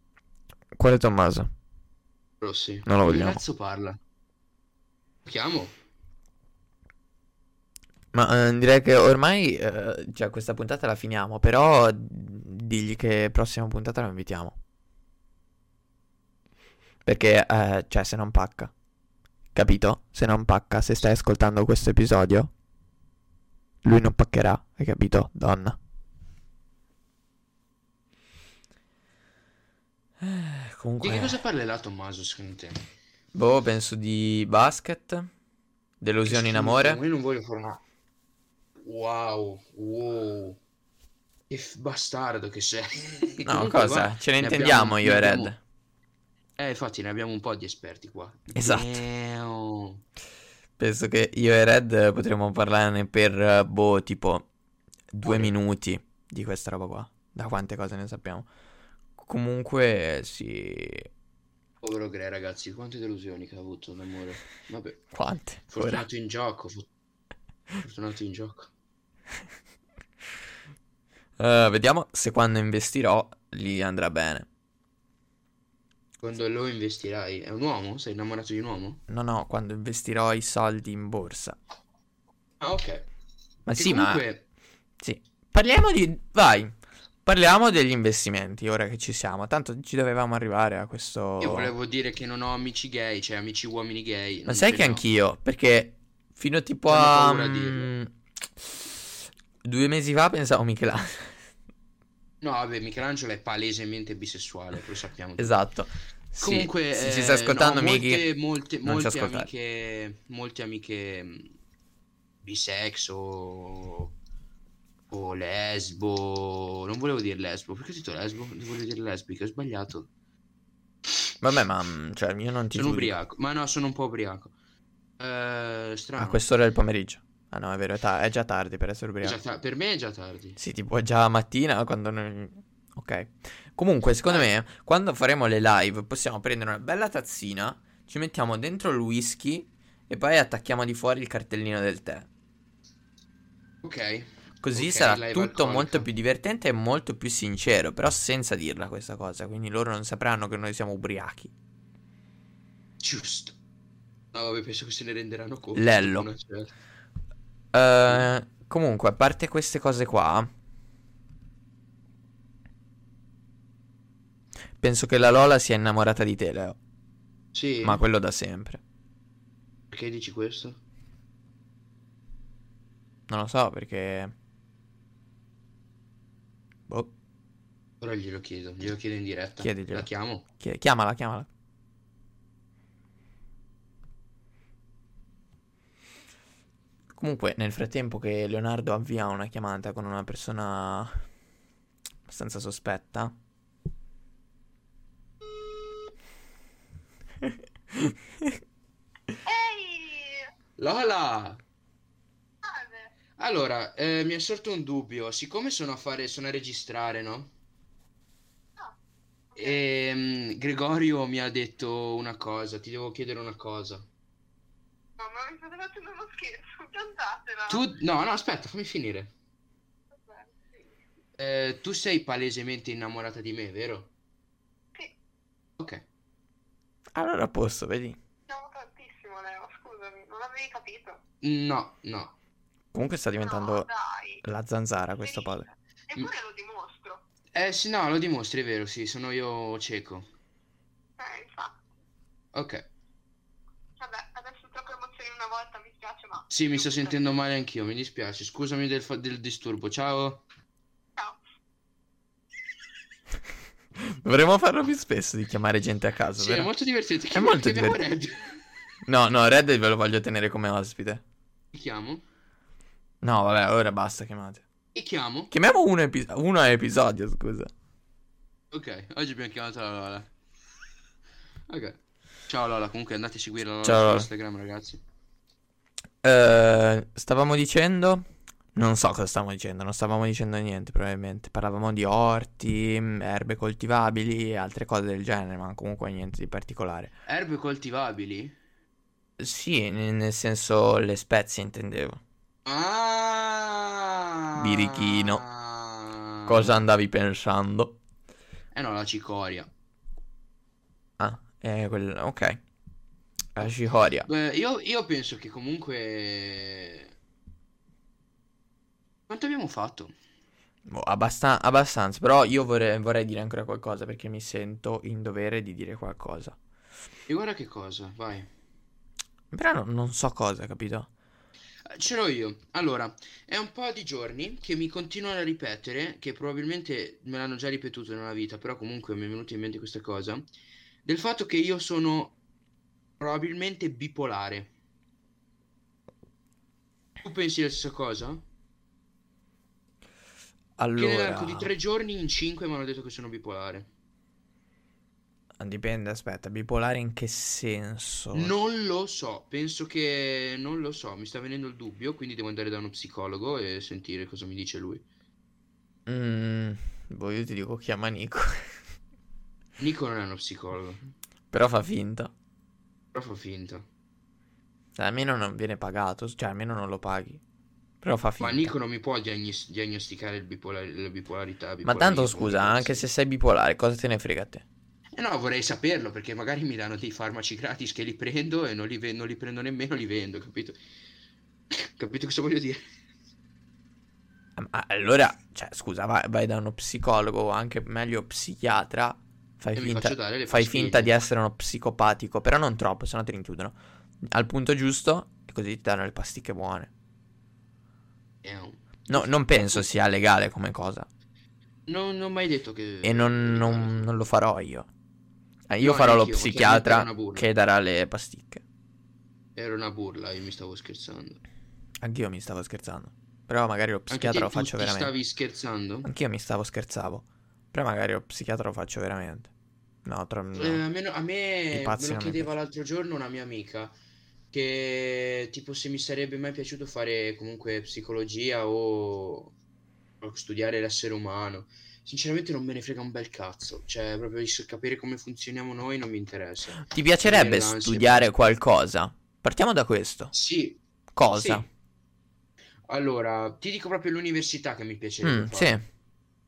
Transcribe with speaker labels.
Speaker 1: Quale Tommaso?
Speaker 2: Rossi.
Speaker 1: Non lo
Speaker 2: Che
Speaker 1: vogliamo.
Speaker 2: cazzo parla? Chiamo?
Speaker 1: Ma eh, direi che ormai, eh, cioè questa puntata la finiamo, però digli che prossima puntata lo invitiamo. Perché, eh, cioè, se non pacca. Capito? Se non pacca, se stai ascoltando questo episodio, lui non paccherà, hai capito, donna?
Speaker 2: Di
Speaker 1: Eh, Comunque,
Speaker 2: che cosa parlerà Tommaso, secondo te?
Speaker 1: boh, penso di basket, delusione in amore.
Speaker 2: Io non voglio fare una... Wow, wow. Che f- bastardo che sei.
Speaker 1: No,
Speaker 2: Comunque,
Speaker 1: cosa?
Speaker 2: guarda,
Speaker 1: Ce ne
Speaker 2: ne
Speaker 1: intendiamo
Speaker 2: abbiamo-
Speaker 1: io
Speaker 2: ne
Speaker 1: e
Speaker 2: abbiamo-
Speaker 1: Red.
Speaker 2: Eh, infatti ne abbiamo un po' di esperti qua.
Speaker 1: Esatto.
Speaker 2: Damn.
Speaker 1: Penso che io e Red eh, potremmo parlarne per, eh, boh, tipo due
Speaker 2: Ore.
Speaker 1: minuti di questa roba qua. Da quante cose ne sappiamo. Comunque, eh, sì.
Speaker 2: Povero Gre, ragazzi, quante delusioni che ha avuto l'amore. Vabbè.
Speaker 1: Quante? Ora.
Speaker 2: Fortunato in gioco. fu- Fortunato in gioco.
Speaker 1: Eh, vediamo se quando investirò lì andrà bene.
Speaker 2: Quando lo investirai? È un uomo? Sei innamorato di un uomo?
Speaker 1: No, no, quando investirò i soldi in borsa.
Speaker 2: Ah, ok.
Speaker 1: Ma
Speaker 2: Che
Speaker 1: sì, ma...
Speaker 2: comunque...
Speaker 1: Sì. Parliamo di... Vai. Parliamo degli investimenti, ora che ci siamo. Tanto ci dovevamo arrivare a questo...
Speaker 2: Io volevo dire che non ho amici gay, cioè amici uomini gay.
Speaker 1: Oh. Ma
Speaker 2: non
Speaker 1: sai
Speaker 2: ce
Speaker 1: che
Speaker 2: ne ho.
Speaker 1: anch'io, perché fino tipo
Speaker 2: Hanno
Speaker 1: a...
Speaker 2: paura a dirlo.
Speaker 1: mm, Due mesi fa oh, pensavo Michelangelo.
Speaker 2: No, vabbè, Michelangelo è palesemente bisessuale, lo sappiamo. tutti.
Speaker 1: Esatto. Sì,
Speaker 2: Comunque,
Speaker 1: se
Speaker 2: eh,
Speaker 1: ci sta ascoltando,
Speaker 2: no, molte,
Speaker 1: Michi,
Speaker 2: molte,
Speaker 1: non ci
Speaker 2: molte
Speaker 1: ascoltare.
Speaker 2: amiche, molte amiche mm, mh, bisex o, o lesbo. Non volevo dire lesbo, perché ho detto lesbo? Non volevo dire lesbica, ho sbagliato.
Speaker 1: Vabbè, ma mm, cioè, io non ti
Speaker 2: Sono
Speaker 1: giudico.
Speaker 2: ubriaco, ma no, sono un po' ubriaco. Eh, strano.
Speaker 1: A quest'ora del pomeriggio. Ah no, è vero, è, ta- Ah, è già tardi per essere
Speaker 2: È già
Speaker 1: ubriaco.
Speaker 2: ta- per me è già tardi.
Speaker 1: Sì, tipo è già mattina quando noi... Ok. Comunque, secondo me, quando faremo le live, possiamo prendere una bella tazzina, ci mettiamo dentro il whisky e poi attacchiamo di fuori il cartellino del tè.
Speaker 2: Ok.
Speaker 1: Così
Speaker 2: Ok,
Speaker 1: sarà
Speaker 2: live
Speaker 1: tutto
Speaker 2: alcolica.
Speaker 1: molto più divertente e molto più sincero, però senza dirla questa cosa, quindi loro non sapranno che noi siamo ubriachi.
Speaker 2: Giusto. No, vabbè, penso che se ne renderanno conto.
Speaker 1: Lello.
Speaker 2: Una certa.
Speaker 1: Eh, comunque, a parte queste cose qua, penso che la Lola sia innamorata di te, Leo,
Speaker 2: Sì,
Speaker 1: ma quello da sempre.
Speaker 2: perché dici questo?
Speaker 1: Non lo so perché... Boh,
Speaker 2: Ora glielo chiedo, glielo chiedo in diretta.
Speaker 1: Chiediglielo.
Speaker 2: La chiamo?
Speaker 1: chi- chiamala, chiamala. Comunque, nel frattempo che Leonardo avvia una chiamata con una persona abbastanza sospetta.
Speaker 3: Ehi!
Speaker 2: Lola!
Speaker 3: Salve!
Speaker 2: Allora, eh, mi è sorto un dubbio. Siccome sono a fare, sono a registrare, no?
Speaker 3: No. Ok.
Speaker 2: E mm, Gregorio mi ha detto una cosa, ti devo chiedere una cosa.
Speaker 3: No, ma mi state facendo uno scherzo, cantatela!
Speaker 2: Tu, no, no, aspetta, fammi finire.
Speaker 3: Vabbè, sì.
Speaker 2: Eh, tu sei palesemente innamorata di me, vero?
Speaker 3: Sì,
Speaker 2: Ok.
Speaker 1: Allora a posto, vedi?
Speaker 3: siamo tantissimo, Leo, scusami, non avevi capito?
Speaker 2: No, no.
Speaker 1: Comunque sta
Speaker 3: No,
Speaker 1: diventando
Speaker 3: dai!
Speaker 1: la zanzara questo
Speaker 3: Benissimo.
Speaker 1: podcast.
Speaker 3: Eppure lo dimostro.
Speaker 2: Eh sì, no, lo dimostri, è vero, sì, sono io cieco.
Speaker 3: Eh, infatti.
Speaker 2: Ok.
Speaker 3: Vabbè, adesso troppe emozioni una volta, mi spiace, ma...
Speaker 2: Sì, mi sto sentendo male anch'io, mi dispiace. Scusami del, fa- del disturbo. Ciao.
Speaker 3: Ciao.
Speaker 1: Dovremmo farlo più spesso di chiamare gente a caso,
Speaker 2: Sì, è
Speaker 1: vero?
Speaker 2: molto divertente.
Speaker 1: È molto
Speaker 2: Chiamiamo
Speaker 1: divertente.
Speaker 2: Red.
Speaker 1: No, no, Red ve lo voglio tenere come ospite.
Speaker 2: Ti chiamo?
Speaker 1: No, vabbè, ora basta chiamate.
Speaker 2: Ti chiamo?
Speaker 1: Chiamiamo uno, epi- uno a episodio, scusa.
Speaker 2: Ok, oggi abbiamo chiamato la Lola. Ok. Ciao Lola, comunque andate a seguire la Lola
Speaker 1: Ciao,
Speaker 2: su
Speaker 1: Lola.
Speaker 2: Instagram, ragazzi.
Speaker 1: Eh, stavamo dicendo... Non so cosa stavamo dicendo, non stavamo dicendo niente probabilmente. Parlavamo di orti, mm, erbe coltivabili e altre cose del genere, ma comunque niente di particolare.
Speaker 2: Erbe coltivabili?
Speaker 1: Sì, n- nel senso le spezie intendevo.
Speaker 2: Ah!
Speaker 1: Birichino. Cosa andavi pensando?
Speaker 2: Eh no, la cicoria.
Speaker 1: Ah, è quella, ok. La cicoria.
Speaker 2: Beh, io, io penso che comunque... Quanto abbiamo fatto?
Speaker 1: Boh, abbastan- abbastanza, però io vorrei, vorrei dire ancora qualcosa perché mi sento in dovere di dire qualcosa.
Speaker 2: E guarda che cosa, vai.
Speaker 1: Però no- non so cosa, capito?
Speaker 2: Ce l'ho io. Allora, è un po' di giorni che mi continuano a ripetere, che probabilmente me l'hanno già ripetuto nella vita, però comunque mi è venuta in mente questa cosa, del fatto che io sono probabilmente bipolare. Tu pensi la stessa cosa? Che nell'arco di
Speaker 1: Allora,
Speaker 2: tre giorni in cinque mi hanno detto che sono bipolare.
Speaker 1: dipende, aspetta, bipolare in che senso?
Speaker 2: Non lo so, penso che non lo so, mi sta venendo il dubbio, quindi devo andare da uno psicologo e sentire cosa mi dice lui.
Speaker 1: Mm, boh, io ti dico chiama Nico,
Speaker 2: Nico non è uno psicologo,
Speaker 1: però fa finta.
Speaker 2: però fa finta.
Speaker 1: Cioè, almeno non viene pagato, cioè almeno non lo paghi. Però fa
Speaker 2: Ma
Speaker 1: finta.
Speaker 2: Nico non mi può diagnos- diagnosticare il bipolar- la bipolarità,
Speaker 1: Ma tanto
Speaker 2: bipolarismo,
Speaker 1: scusa,
Speaker 2: cose
Speaker 1: anche
Speaker 2: così.
Speaker 1: se sei bipolare, cosa te ne frega a te?
Speaker 2: Eh no, vorrei saperlo, perché magari mi danno dei farmaci gratis che li prendo e non li, ve- non li prendo nemmeno, li vendo, capito? Capito cosa voglio dire?
Speaker 1: Ah, ma Allora, cioè, scusa, vai, vai da uno psicologo o anche meglio psichiatra. Fai
Speaker 2: E mi
Speaker 1: finta,
Speaker 2: faccio dare le
Speaker 1: fai
Speaker 2: pastiglie.
Speaker 1: finta di essere uno psicopatico, però non troppo, sennò ti rinchiudono. Al punto giusto, e così ti danno le pasticche buone.
Speaker 2: Eh, no.
Speaker 1: No, non penso sia legale come cosa.
Speaker 2: Non, non ho mai detto che...
Speaker 1: E non, non- non lo farò io. Eh, Io
Speaker 2: No,
Speaker 1: farò lo
Speaker 2: neanch'io, perché
Speaker 1: psichiatra
Speaker 2: era una burla.
Speaker 1: che darà le pasticche.
Speaker 2: Era una burla, io mi stavo scherzando.
Speaker 1: Anch'io mi stavo scherzando. Però magari lo
Speaker 2: Anche te
Speaker 1: psichiatra lo
Speaker 2: tu
Speaker 1: faccio
Speaker 2: ti
Speaker 1: veramente.
Speaker 2: stavi scherzando?
Speaker 1: Anch'io mi stavo scherzavo. Però magari lo psichiatra lo faccio veramente. No, tro- no.
Speaker 2: Eh, a me, no- a me
Speaker 1: I pazzi
Speaker 2: me lo
Speaker 1: non mi
Speaker 2: chiedeva l'altro giorno una mia amica che tipo se mi sarebbe mai piaciuto fare comunque psicologia o, o studiare l'essere umano. Sinceramente non me ne frega un bel cazzo, cioè proprio il capire come funzioniamo noi non mi interessa.
Speaker 1: Ti piacerebbe
Speaker 2: Sì, anzi,
Speaker 1: studiare qualcosa? Partiamo da questo.
Speaker 2: Sì,
Speaker 1: Cosa?
Speaker 2: sì. Allora, ti dico proprio l'università che mi piacerebbe
Speaker 1: Mm,
Speaker 2: fare.